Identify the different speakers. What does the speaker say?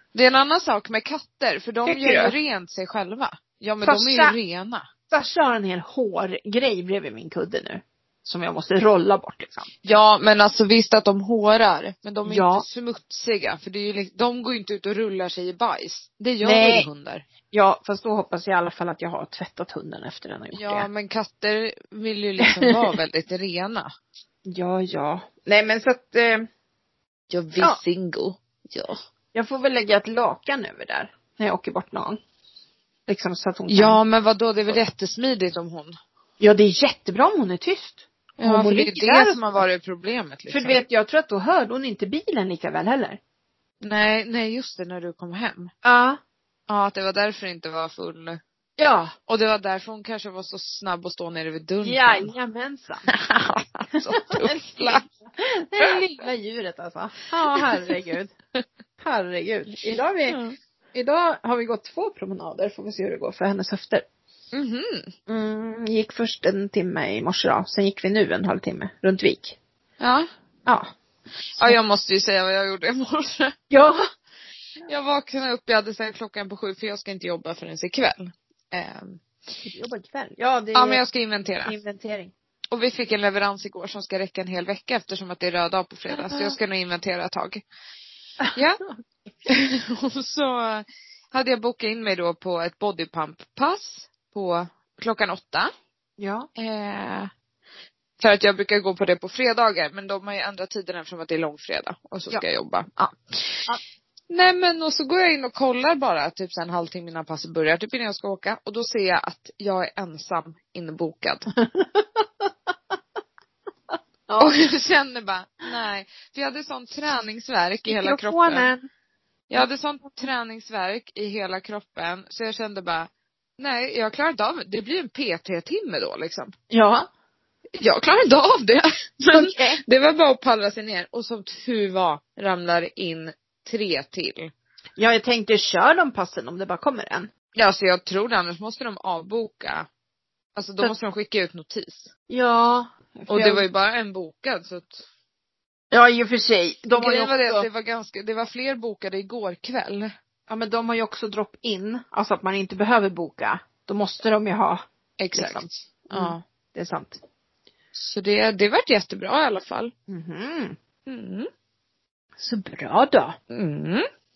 Speaker 1: Det är en annan sak med katter, för de
Speaker 2: Tycker
Speaker 1: gör ju
Speaker 2: du?
Speaker 1: rent sig själva. Ja men
Speaker 2: Fast
Speaker 1: de är
Speaker 2: sa-
Speaker 1: ju rena.
Speaker 2: Sasha har en hel hårgrej bredvid min kudde nu. Som jag måste rolla bort liksom.
Speaker 1: Ja men alltså visst att de hårar, men de är
Speaker 2: Ja.
Speaker 1: inte smutsiga. För det är ju liksom, de går ju inte ut och rullar sig i bajs. Det gör
Speaker 2: Nej.
Speaker 1: väl hundar.
Speaker 2: Ja, fast då hoppas jag i alla fall att jag har tvättat hunden efter den har gjort
Speaker 1: Ja
Speaker 2: det.
Speaker 1: men katter vill ju liksom vara väldigt rena.
Speaker 2: Ja, ja. Nej men så att eh,
Speaker 1: Jag vill
Speaker 2: Ja.
Speaker 1: single. Ja.
Speaker 2: jag får väl lägga ett lakan över där. När jag åker bort någon gång. Liksom så att hon kan.
Speaker 1: Ja men vadå, det är väl jättesmidigt om hon.
Speaker 2: ja, det är jättebra om hon är tyst. Om
Speaker 1: Ja, för
Speaker 2: hon
Speaker 1: det
Speaker 2: ligger där
Speaker 1: är det
Speaker 2: och-
Speaker 1: som har varit problemet liksom.
Speaker 2: För du vet, jag tror att då hörde hon inte bilen lika väl heller.
Speaker 1: Nej, nej just det, när du kom hem.
Speaker 2: Ja.
Speaker 1: Ja, att det var därför det inte var full.
Speaker 2: Ja.
Speaker 1: Och det var därför hon kanske var så snabb att stå nere vid dörren.
Speaker 2: Jajamensan.
Speaker 1: så tuffla.
Speaker 2: Det lilla djuret alltså. Ja, herregud. Herregud. Idag, är vi,
Speaker 1: Mm.
Speaker 2: idag har vi gått två promenader, får vi se hur det går för hennes höfter.
Speaker 1: Mhm.
Speaker 2: Mm, gick först en timme i morse då, sen gick vi nu en halvtimme runt Vik.
Speaker 1: Ja.
Speaker 2: Ja.
Speaker 1: ja, jag måste ju säga vad jag gjorde i morse.
Speaker 2: Ja.
Speaker 1: Jag vaknade upp, jag hade ställt klockan på sju för jag ska inte jobba förrän ikväll. Ehm,
Speaker 2: Jobbar kväll. Ja, det är
Speaker 1: ja men jag ska inventera.
Speaker 2: inventering.
Speaker 1: Och vi fick en leverans igår som ska räcka en hel vecka eftersom att det är röd dag på fredag. Så jag ska nog inventera ett tag. Ja. och så hade jag bokat in mig då på ett bodypump-pass på klockan åtta.
Speaker 2: Ja.
Speaker 1: Eh, för att jag brukar gå på det på fredagar men de har ju ändrat tiden eftersom att det är långfredag och så ska jag jobba. Ja.
Speaker 2: Ja.
Speaker 1: Nej men och så går jag in och kollar bara typ sen en halvtimme innan passet börjar typ innan jag ska åka och då ser jag att jag är ensam inbokad.
Speaker 2: Ja.
Speaker 1: Och jag känner bara, nej. För jag hade sån träningsvärk i hela kroppen.
Speaker 2: Mikrofonen.
Speaker 1: Jag hade sån träningsvärk i hela kroppen så jag kände bara, nej jag klarar inte av det. Det blir en PT-timme då liksom.
Speaker 2: Ja.
Speaker 1: Jag klarar inte av det. Men
Speaker 2: Okej.
Speaker 1: det var bara att pallra sig ner och som tur var ramlar in tre till.
Speaker 2: Ja, jag tänkte kör de passen om det bara kommer en.
Speaker 1: Ja, så jag tror det, annars måste de avboka. Alltså då
Speaker 2: Så-
Speaker 1: måste de skicka ut notis.
Speaker 2: Ja.
Speaker 1: Och det var ju bara en bokad så att
Speaker 2: Ja, i och för sig. De har ju
Speaker 1: Grejen var det
Speaker 2: också...
Speaker 1: att det var ganska, det var fler bokade igår kväll.
Speaker 2: Ja men de har ju också drop-in, alltså att man inte behöver boka. Då måste de ju ha,
Speaker 1: Exakt.
Speaker 2: Liksom.
Speaker 1: Ja.
Speaker 2: Mm. det är sant.
Speaker 1: Så det, det vart jättebra i alla fall.
Speaker 2: Mhm.
Speaker 1: Mm.
Speaker 2: Så bra då.
Speaker 1: Mm.